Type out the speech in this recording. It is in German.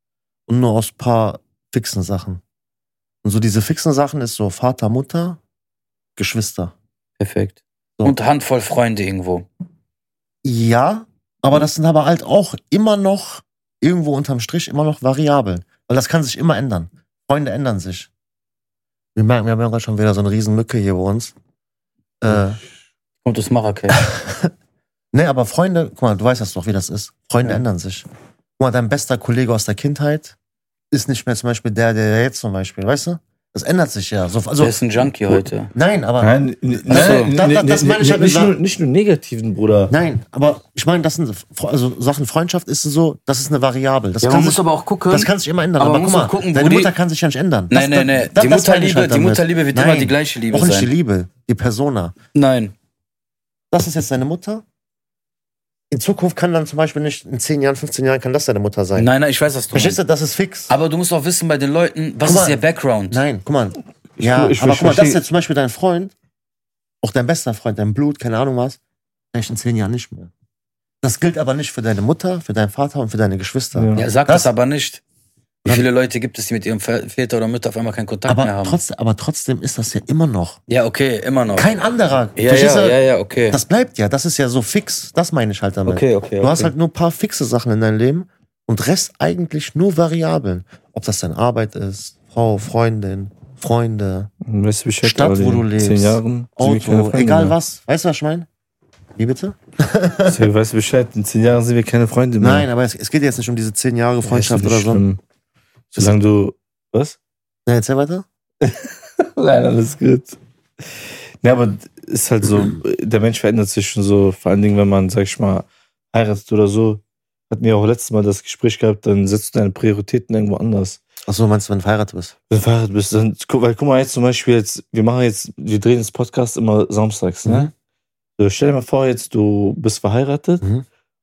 und nur aus paar fixen Sachen. Und so diese fixen Sachen ist so Vater, Mutter, Geschwister. Perfekt. So. Und Handvoll Freunde irgendwo. Ja, aber das sind aber halt auch immer noch irgendwo unterm Strich immer noch Variablen. Weil das kann sich immer ändern. Freunde ändern sich. Wir merken, wir haben ja gerade schon wieder so eine riesen Mücke hier bei uns. Äh, Kommt aus Marrakesch. Also, nee, ne, aber Freunde, guck mal, du weißt das doch, wie das ist. Freunde Ja. ändern sich. Guck mal, dein bester Kollege aus der Kindheit ist nicht mehr zum Beispiel der, der jetzt zum Beispiel, weißt du? Das ändert sich ja. So, also, Der ist ein Junkie heute. nein, aber Nein, ne, n- Achso, nein, da- da- n- das n- meine ich ja ne, nicht, gesagt. nur, nicht nur negativen, Bruder. nein, aber ich meine, das sind also Sachen Freundschaft ist so, das ist eine Variable. Das kann sich, auch gucken. Das kann sich immer ändern. Hm? Aber Aber, man guck muss mal, auch gucken, deine wo die- Mutter kann sich ja nicht ändern. Nein, nein, nein. das- Die das meine ich Mutterliebe, halt die damit. Mutterliebe wird Nein, immer die gleiche Liebe Auch nicht die sein. Liebe, die Persona. Nein. Das ist jetzt deine Mutter. In Zukunft kann dann zum Beispiel nicht, in 10 Jahren, 15 Jahren kann das deine Mutter sein. Nein, nein, ich weiß, was du Verstehst meinst. du, das ist fix. Aber du musst auch wissen bei den Leuten, was Guck ist mal. ihr Background? Nein, guck mal. Ja, ich- ich aber guck mal, das ist verstehe. jetzt zum Beispiel dein Freund, auch dein bester Freund, dein Blut, keine Ahnung was, vielleicht in 10 Jahren nicht mehr. Das gilt aber nicht für deine Mutter, für deinen Vater und für deine Geschwister. Ja. Ja, sag das, Das- aber nicht. Wie viele Leute gibt es, die mit ihrem Vä- Väter oder Mütter auf einmal keinen Kontakt mehr Aber, haben? trotzdem, aber trotzdem ist das ja immer noch. Ja, okay, immer noch. Kein anderer. ja, Verstehst ja, du? ja, ja, okay. Das bleibt ja, das ist ja so fix. Das meine ich halt damit. okay, okay. Du hast halt nur ein paar fixe Sachen in deinem Leben und Rest eigentlich nur Variablen. Ob das deine Arbeit ist, Frau, Freundin, Freunde, Dann Weißt du Bescheid, Stadt, Alter, wo du in lebst, Zehn Jahren. Also sind wir keine Auto, Freunde egal mehr. was. Weißt du, was ich meine? Wie bitte? Deswegen weißt du Bescheid, in zehn Jahren sind wir keine Freunde Genau. mehr. Nein, aber es, es geht jetzt nicht um diese zehn Jahre Ja, Freundschaft ist oder nicht so. schlimm. Solange du. Was? Na, erzähl weiter. Nein, alles gut. Ja, aber ist halt so, der Mensch verändert sich schon so, vor allen Dingen, wenn man, sag ich mal, heiratet oder so. Hatten wir auch letztes Mal das Gespräch gehabt, dann setzt du deine Prioritäten irgendwo anders. Achso, meinst du, wenn du verheiratet bist? Wenn du verheiratet bist, dann, guck- weil guck mal jetzt zum Beispiel jetzt, wir machen jetzt, wir drehen das Podcast immer samstags, ne? So, stell dir mal vor, jetzt du bist verheiratet Mhm.